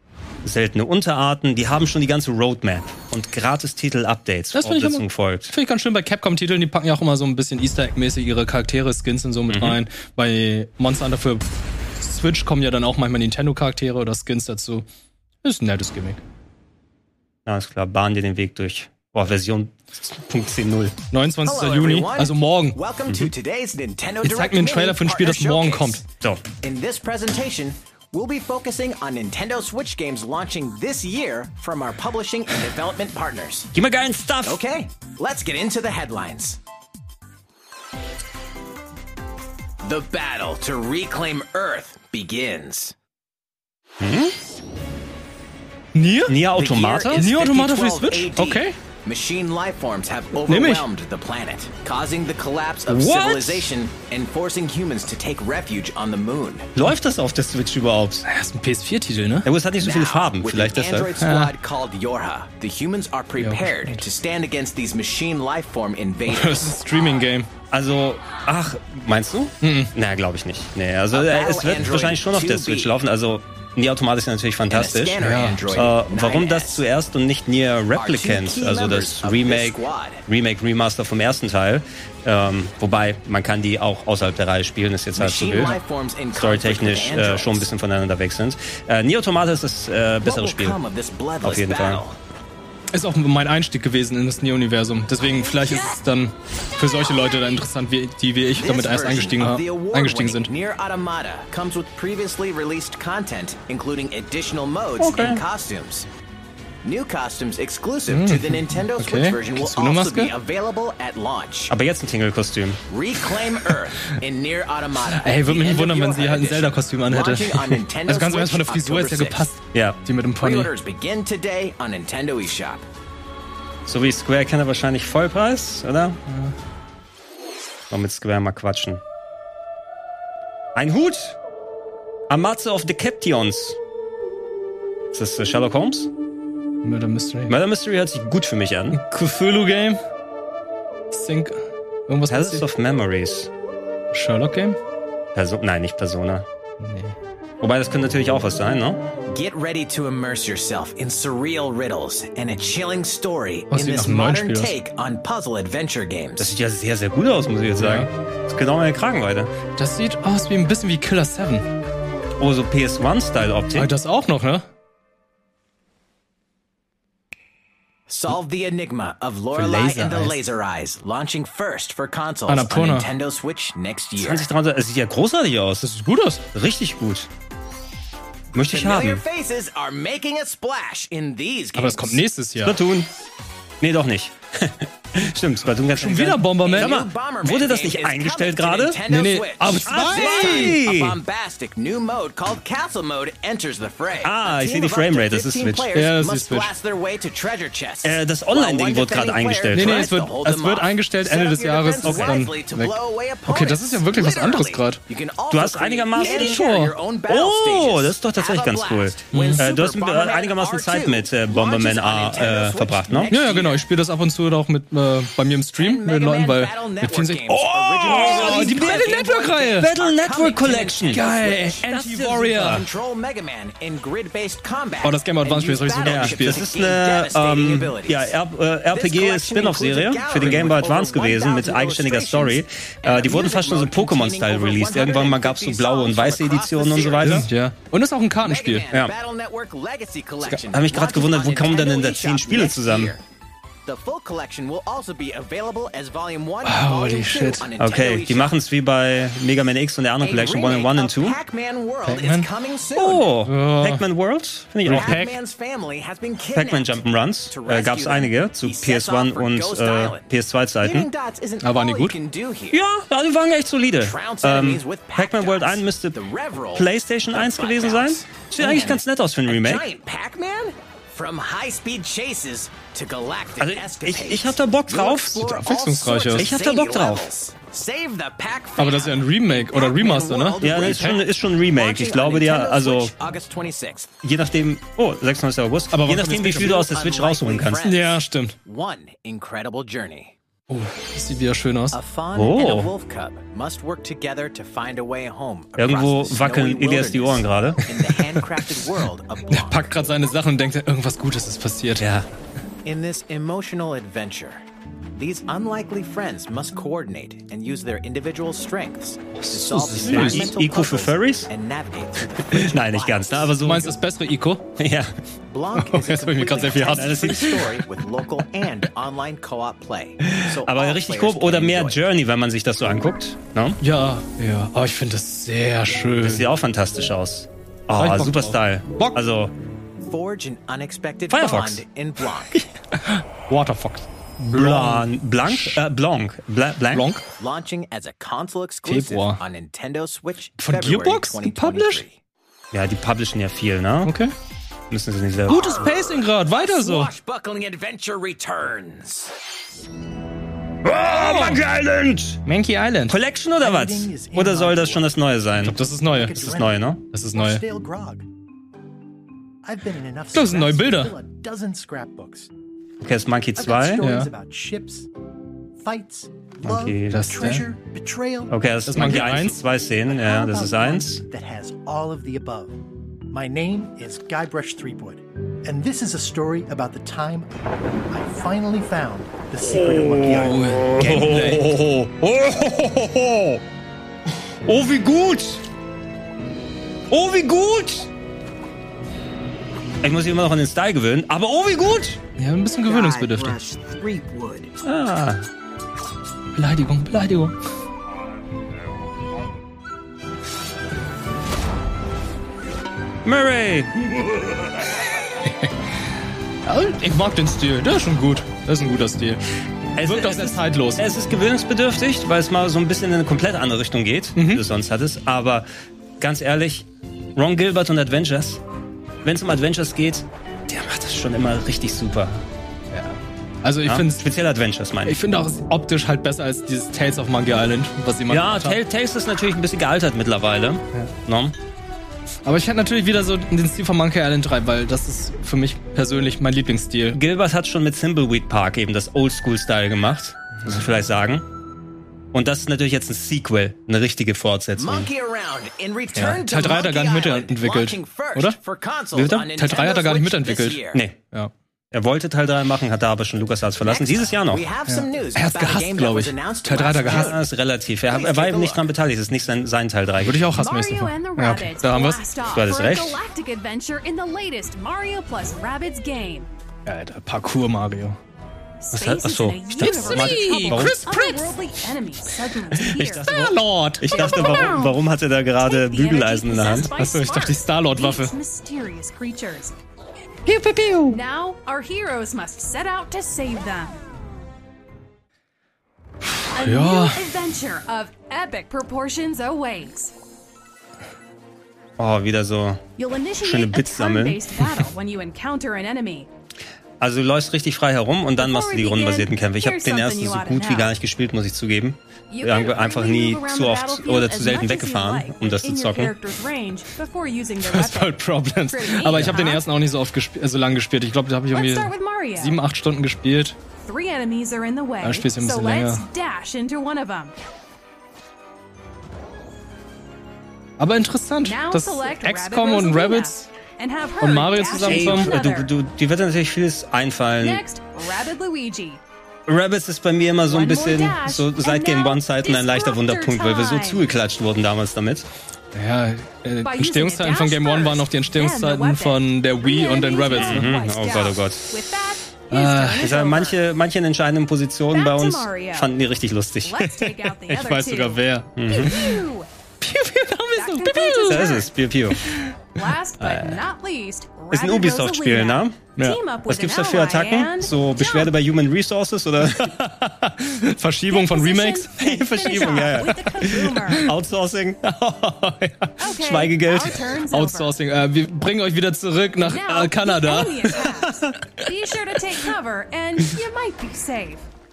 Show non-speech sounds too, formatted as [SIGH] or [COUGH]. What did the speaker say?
Seltene Unterarten, die haben schon die ganze Roadmap und Gratis-Titel-Updates. Das find ich Fortsetzung immer- folgt. Finde ich ganz schön bei Capcom-Titeln, die packen ja auch immer so ein bisschen Easter Egg-mäßig ihre Charaktere, Skins und so mit rein. Bei Monster Hunter für Switch kommen ja dann auch manchmal Nintendo-Charaktere oder Skins dazu. Ist ein nettes Gimmick. Alles klar, bahn dir den Weg durch. Boah, Version 10.0. 29. Hello, Juni, everyone. also morgen. Mhm. Welcome to today's Nintendo Jetzt zeigt mir einen Trailer für ein Spiel, das morgen kommt. So, In this presentation, we'll be focusing on Nintendo Switch games launching this year from our publishing and development partners. gib mir geilen Stuff! Okay, let's get into the headlines. The battle to reclaim Earth begins. Nier? Nier Automata? The year is Nier Automata für die 5012 Switch? AD, Okay. machine lifeforms have Nämlich. overwhelmed the planet, causing the collapse of What? civilization and forcing humans to take refuge on the moon. Läuft das auf der Switch überhaupt? Das ist ein PS4-Titel, ne? Ja, gut, es hat nicht so viele Now, Farben, with vielleicht an android deshalb. squad called Yorha, the humans are prepared to stand against these machine lifeform Das [LAUGHS] invaders. ist ein Streaming-Game. Also, ach, meinst du? Na, glaube ich nicht. Nee, also A äh, es battle wird Hm. android wahrscheinlich schon auf der 2B. Switch laufen. Also, Nier Automata ist natürlich And a fantastisch. scanner Ja. android, Äh, warum 9S. das zuerst und nicht Nier Are two Replicant, key also members das of this Remake, squad. Remake Remaster vom ersten Teil? Ähm, wobei, man kann die auch außerhalb der Reihe spielen, ist jetzt halt so Machine wild. lifeforms in conflict Storytechnisch with äh, androids. schon ein bisschen voneinander weg sind. Äh, Nier Automata ist das äh, What bessere will Spiel. come of this bloodless Auf jeden Fall. battle? Ist auch mein Einstieg gewesen in das Neo-Universum. Deswegen vielleicht ist es dann für solche Leute dann interessant, wie, die wie ich damit This erst version eingestiegen, of ha- the eingestiegen award-winning sind. Nier Automata comes with previously released content, including additional modes and costumes. New costumes exclusive to the Nintendo Switch Hmm. okay. version will Kriegst du eine also Maske? be available at launch. Aber jetzt ein Tingle-Kostüm. Reclaim Earth in Nier Automata. Ey, würde mich The nicht wundern, End wenn of sie Your halt ein Edition. Zelda-Kostüm anhätte. Launching on [LAUGHS] Nintendo Also ganz im Ernst, von der Switch Frisur ist ja October gepasst. 6th. Ja. Die mit dem Pony. Pre-orders begin today on Nintendo eShop. So wie Square kennt er wahrscheinlich Vollpreis, oder? Mal mit Square mal quatschen. Ein Hut! Amatze of the Captions. Ist das äh, Sherlock Holmes? Murder Mystery. Murder Mystery hört sich gut für mich an. Cthulhu-Game. Sync. Irgendwas Palace passiert. of Memories. Sherlock-Game? Perso Nein, nicht Persona. Wobei, das könnte natürlich auch was sein, ne? Get ready to immerse yourself in surreal riddles and a chilling story Oh, in sieht nach this einem neuen modern Spiel aus. take on puzzle adventure Das games. sieht ja sehr, sehr gut aus, muss ich jetzt sagen. Das ist genau meine Kragenweite. Das sieht aus wie ein bisschen wie Killer 7. Oh, so Aber PS1-Style-Optik. das auch noch, ne? Solve the enigma of Lorelei Laser and the Eyes. Laser Eyes, launching first for consoles Annapurna. on Nintendo Switch next year. 2030, das sieht ja großartig Das aus. sieht gut aus. Richtig gut. Möchte ich Familiar haben. faces are making a splash in these games. Aber das kommt nächstes Jahr. Splatoon. Nee, doch nicht. [LAUGHS] Stimmt, Splatoon kann Schon wieder Bomberman. Sag mal, Bomberman wurde das game nicht is eingestellt coming to gerade? Nintendo Nee, nee, Switch. aber Ah, zwei! A bombastic new mode called Castle Mode enters the fray. Ah, A ich sehe team die of up to Framerate, das ist 15 Switch. players Ja, das must ist Switch. blast their way to treasure chests. Äh, das Online-Ding While one wurde gerade defending player eingestellt. Nee, nee, tries es wird- to hold es them wird off. eingestellt Set Ende up des your Jahres, defenses okay, dann wisely to weg. blow away Okay, das ist ja wirklich was opponents, anderes literally. grad. You can also Du hast create einigermaßen and Tor. share your own battle Oh, stages. das ist doch tatsächlich Have a ganz cool. blast when Mhm. Äh, Super du hast äh, Bomberman einigermaßen R2 Zeit mit äh, launches Bomberman on Nintendo A äh, Switch verbracht, ne? next Ja, ja, genau. Ich spiele das ab und zu auch mit äh, bei mir im Stream mit Leuten, weil mit vielen sich- Oh, Oh, die Battle Network-Reihe. Battle Network Collection. Geil, Anti-Warrior. Control Mega Man in grid-based combat. Oh, das Game Boy Advance Spiel, das hab ich so Ja, gerne gespielt. das ist eine ähm, ja, RPG-Spin-Off-Serie für den Game Boy Advance gewesen mit eigenständiger Story. Äh, die wurden fast schon so Pokémon-Style released. Irgendwann mal gab es so blaue und weiße Editionen und so weiter. Stimmt, ja. Und ist auch ein Kartenspiel. Ja. Habe Hab mich grad gewundert, wo kommen denn denn da zehn Spiele zusammen? also Holy shit. Okay, die machen es wie bei Mega Man X und der anderen Collection 1 and 1 and 2. Pac-Man? Oh, Oh, Pac-Man World? Finde ich auch. Pac- Pac-Man Pac-Man Jump'n'Runs äh, gab es einige zu PS1 und äh, PS2-Zeiten. PS2-Zeiten. Aber waren die gut? Ja, alle waren echt solide. Trounced Ähm, enemies with pack Pac-Man World dots. 1 müsste The Reveral, PlayStation the 1 Black gewesen sein. Dots. Sieht eigentlich And ganz nett aus für ein a Remake. Giant Pac-Man? From high-speed chases to galactic Also, escapades. ich- ich hab da Bock drauf. You'll explore Sieht abwechslungsreich all sorts aus. of Ich hab da Bock zany drauf. levels. Save the pack Aber das ist ja ein Remake oder Remaster, ne? Ja, das ist schon, ist schon ein Remake. Ich glaube dir, also August 26th. je nachdem, oh, 96. August, Aber je was nachdem, haben wie wir viel du aus der Switch rausholen kannst. Ja, stimmt. One incredible journey. Oh, Das sieht wieder schön aus. A fawn Oh. and a wolf cub must work together to find a way home. across Irgendwo the wackeln snowy Elias die Ohren wilderness gerade. In [LAUGHS] the handcrafted world of Er Blanc. packt gerade seine Sachen und denkt, irgendwas Gutes ist passiert. Ja. In this emotional adventure, these unlikely friends must coordinate and use their individual strengths to solve süß. environmental I- Eco for puzzles furries? and navigate through [LAUGHS] the frigid Nein, nicht ganz, ne? aber Du so. meinst das bessere Ico? [LAUGHS] Ja. [LAUGHS] Blanc Oh, is a jetzt hab ich mir grad sehr viel Hass. completely text-free story with local and online co-op play. So all Aber richtig players grob oder can mehr enjoy it. Journey, wenn man sich das so anguckt. Ne? Ja, ja. Aber ich finde das sehr schön. Sieht auch fantastisch aus. ich Oh, Bock super drauf. Style. Bock. Also, Forge an unexpected Firefox. bond [LAUGHS] in Blanc. Waterfox. Blanc, Blanc, äh, Blanc, Bla- Blanc. Blanc? Launching as a console exclusive Februar. on Nintendo Switch Von February Gearbox 2023. gepublished? Ja, die publishen ja viel, ne? Okay. Müssen sie nicht selber. Gutes Pacing gerade, weiter so. Swashbuckling Adventure returns. Oh, Monkey Island! Monkey Island. Ich Collection oder was? Oder soll das schon das Neue sein? glaube, das ist neu. das ist neu, ne? Das ist neu. Dale Grog. I've been in enough Das sind neue scraps to Bilder. fill a dozen scrapbooks. Okay, ist Monkey I've got 2. stories Ja. about ships, fights, love, Monkey- Oh, Das- treasure, betrayal. Okay, das ist Monkey Monkey 1 und 2 Szenen. Ja, How das about ist one 1. That has all of the above. My name is Guybrush Threepwood, and this is a story about the time I finally found the secret of Monkey Island. Gameplay. Oh, oh, oh, oh, oh. oh, wie gut! Oh, wie gut! Ich muss mich immer noch an den Style gewöhnen, aber oh, wie gut! Ja, ein bisschen gewöhnungsbedürftig. Guybrush Threepwood. Ah, Beleidigung, Beleidigung. Murray! Ja, ich mag den Stil, der ist schon gut. Das ist ein guter Stil. Es, Wirkt auch es sehr ist- zeitlos. Es ist gewöhnungsbedürftig, weil es mal so ein bisschen in eine komplett andere Richtung geht, Mhm. wie du es sonst hattest. Aber ganz ehrlich, Ron Gilbert und Adventures, wenn es um Adventures geht, der macht das schon immer richtig super. Also ich Ja? finde Speziell Adventures, meine ich. ich finde auch optisch halt besser als dieses Tales of Monkey Island, was jemand Ja, Tale- Tales ist natürlich ein bisschen gealtert mittlerweile. Ne? Aber ich hätte natürlich wieder so den Stil von Monkey Island 3, weil das ist für mich persönlich mein Lieblingsstil. Gilbert hat schon mit Thimbleweed Park eben das Oldschool-Style gemacht, muss ich vielleicht sagen. Und das ist natürlich jetzt ein Sequel, eine richtige Fortsetzung. Monkey around in return Ja. to Teil drei hat er Monkey gar nicht Island, mitentwickelt, launching first oder? for consoles Bitte? on Teil drei hat er gar nicht Nintendo Switch mitentwickelt. this year. Nee, Ja. er wollte Teil 3 machen, hat da aber schon LucasArts verlassen. Dieses Jahr noch. We have some news Er hat's about a gehasst, game that glaube was ich. announced Teil drei hat er last gehasst. year. Ja, ist relativ. Er, er war eben nicht dran beteiligt. Es ist nicht sein, sein Teil 3. Würde ich auch hassen, wenn ich Mario and the Ja, Rabbids okay. Da haben wir's. blast off Du hattest for a recht. galactic adventure in the latest Mario plus Rabbids game. Alter, Parkour Mario. Space hat- ach is so. in a Ich dachte, universe warte, of trouble. warum- Chris Pratt. Otherworldly enemies suddenly appear. Ich dachte, Star Lord. ich dachte warum, warum hat er da gerade The energy Bügeleisen in der Hand? possessed by Achso, ich dachte, die sparks Star-Lord-Waffe. beats mysterious creatures. Now our heroes must set out to save them. A new Ja. adventure of epic proportions awaits. Oh, wieder so. You'll Schöne initiate a Bits sammeln. turn-based battle when you encounter an enemy. Also du läufst richtig frei herum und dann Before machst du we die begin, rundenbasierten Kämpfe. Ich habe here's den something ersten you so ought to gut wie know. gar nicht gespielt, muss ich zugeben. You can Irgendwo einfach nie freely zu move around the oft battlefield oder as zu selten much as you weggefahren, like um das zu within your zocken. character's range before using [LAUGHS] the First weapon. World Problems. Pretty, Aber ich habe den huh? ersten auch nicht so oft gesp- so lange gespielt. Ich glaube, da habe ich Let's start with irgendwie Mario. sieben, acht Stunden gespielt. Three enemies are in the way, Ah, spielst du ein so bisschen let's länger. dash into one of them. Aber interessant, Now dass select XCOM Rabbit und Rosalina Rabbits and have her und Mario dash zusammenkommen. into Ey, another. du, du, dir wird natürlich vieles äh, einfallen. Next, Rabbit Luigi. Rabbits ist bei mir immer so ein One more bisschen dash. so seit And Game now One-Zeiten ein leichter Disruptor Wunderpunkt, weil wir so time. zugeklatscht wurden damals damit. Ja, äh, By using Entstehungszeiten a von dash Game One first waren noch die and the Entstehungszeiten weapon. von der Wii Three und den enemies Rabbits. Ah, are Mhm. twice Oh Gott, oh down. Gott. With that, his turn is Ich sage, over. manche, manche in entscheidenden Positionen bei Back to uns Mario. fanden die richtig lustig. Let's take [LAUGHS] out the Ich other weiß two. sogar wer. [LAUGHS] Mhm. Pew, Piu, piu, That concludes his piu. Da ist es, Piu Piu. Last but not least, Rabbit Äh, Ist ein Ubisoft-Spiel, Rosalina. ne? Ja. Team up Was with gibt's da an für ally Attacken? and So Beschwerde jump. bei Human Resources [LAUGHS] oder Verschiebung von [LAUGHS] Remakes. Position and finish Verschiebung, ja, off with [LAUGHS] the Kazoomer. [LAUGHS] Outsourcing? Oh, Okay, Schweigegeld. our turn's over. Outsourcing. Äh, wir bringen euch wieder zurück nach Now, äh, Kanada. the [LAUGHS] enemy attacks. Be sure to take cover and you might be safe.